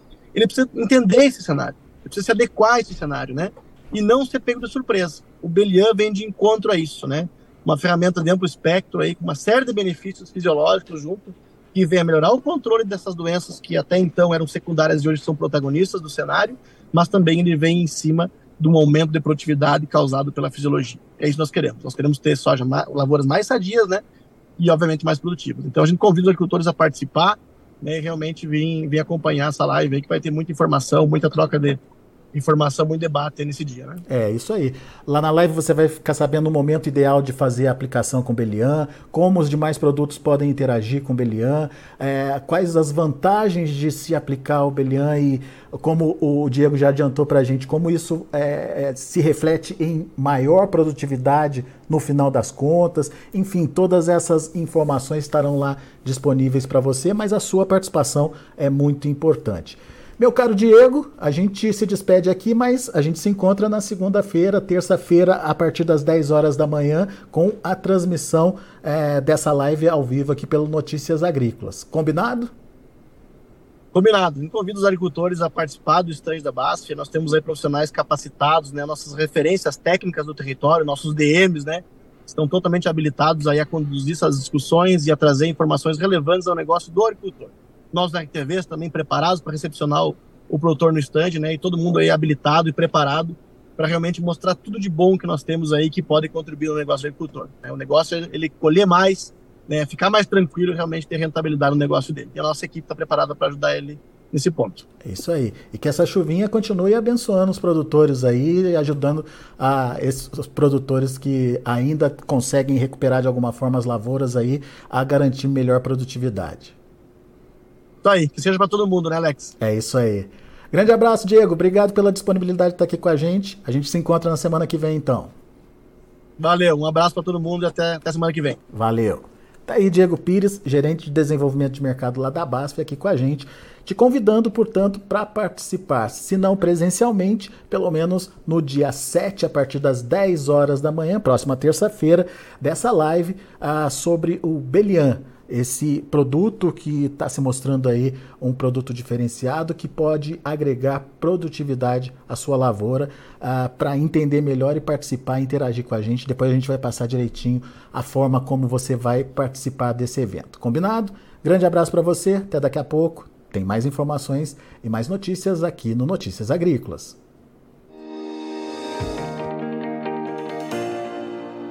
ele precisa entender esse cenário, ele precisa se adequar a esse cenário, né? E não ser pego de surpresa. O Belian vem de encontro a isso, né? Uma ferramenta de amplo espectro aí, com uma série de benefícios fisiológicos junto, que vem a melhorar o controle dessas doenças que até então eram secundárias e hoje são protagonistas do cenário, mas também ele vem em cima de um aumento de produtividade causado pela fisiologia. É isso que nós queremos. Nós queremos ter soja, lavouras mais sadias, né? E, obviamente, mais produtivas. Então, a gente convida os agricultores a participar, né? E realmente vir, vir acompanhar essa live aí, que vai ter muita informação, muita troca de, informação, muito debate nesse dia, né? É, isso aí. Lá na live você vai ficar sabendo o momento ideal de fazer a aplicação com Belian, como os demais produtos podem interagir com Belian, é, quais as vantagens de se aplicar o Belian e como o Diego já adiantou para a gente, como isso é, é, se reflete em maior produtividade no final das contas. Enfim, todas essas informações estarão lá disponíveis para você, mas a sua participação é muito importante. Meu caro Diego, a gente se despede aqui, mas a gente se encontra na segunda-feira, terça-feira, a partir das 10 horas da manhã, com a transmissão é, dessa live ao vivo aqui pelo Notícias Agrícolas. Combinado? Combinado. Convido os agricultores a participar do stand da BASF. Nós temos aí profissionais capacitados, né, nossas referências técnicas do território, nossos DMs, né, estão totalmente habilitados aí a conduzir essas discussões e a trazer informações relevantes ao negócio do agricultor nós da RTV também preparados para recepcionar o, o produtor no estande, né? E todo mundo aí habilitado e preparado para realmente mostrar tudo de bom que nós temos aí que pode contribuir no negócio do agricultor. Né? O negócio é ele colher mais, né? ficar mais tranquilo realmente ter rentabilidade no negócio dele. E a nossa equipe está preparada para ajudar ele nesse ponto. É isso aí. E que essa chuvinha continue abençoando os produtores aí ajudando a esses produtores que ainda conseguem recuperar de alguma forma as lavouras aí a garantir melhor produtividade. Tá aí, que seja para todo mundo, né, Alex? É isso aí. Grande abraço, Diego. Obrigado pela disponibilidade de estar aqui com a gente. A gente se encontra na semana que vem, então. Valeu, um abraço para todo mundo e até, até semana que vem. Valeu. Tá aí Diego Pires, gerente de desenvolvimento de mercado lá da BASF, aqui com a gente, te convidando, portanto, para participar, se não presencialmente, pelo menos no dia 7, a partir das 10 horas da manhã, próxima terça-feira, dessa live ah, sobre o Belian esse produto que está se mostrando aí um produto diferenciado que pode agregar produtividade à sua lavoura uh, para entender melhor e participar, interagir com a gente. Depois a gente vai passar direitinho a forma como você vai participar desse evento. Combinado? Grande abraço para você, até daqui a pouco. Tem mais informações e mais notícias aqui no Notícias Agrícolas.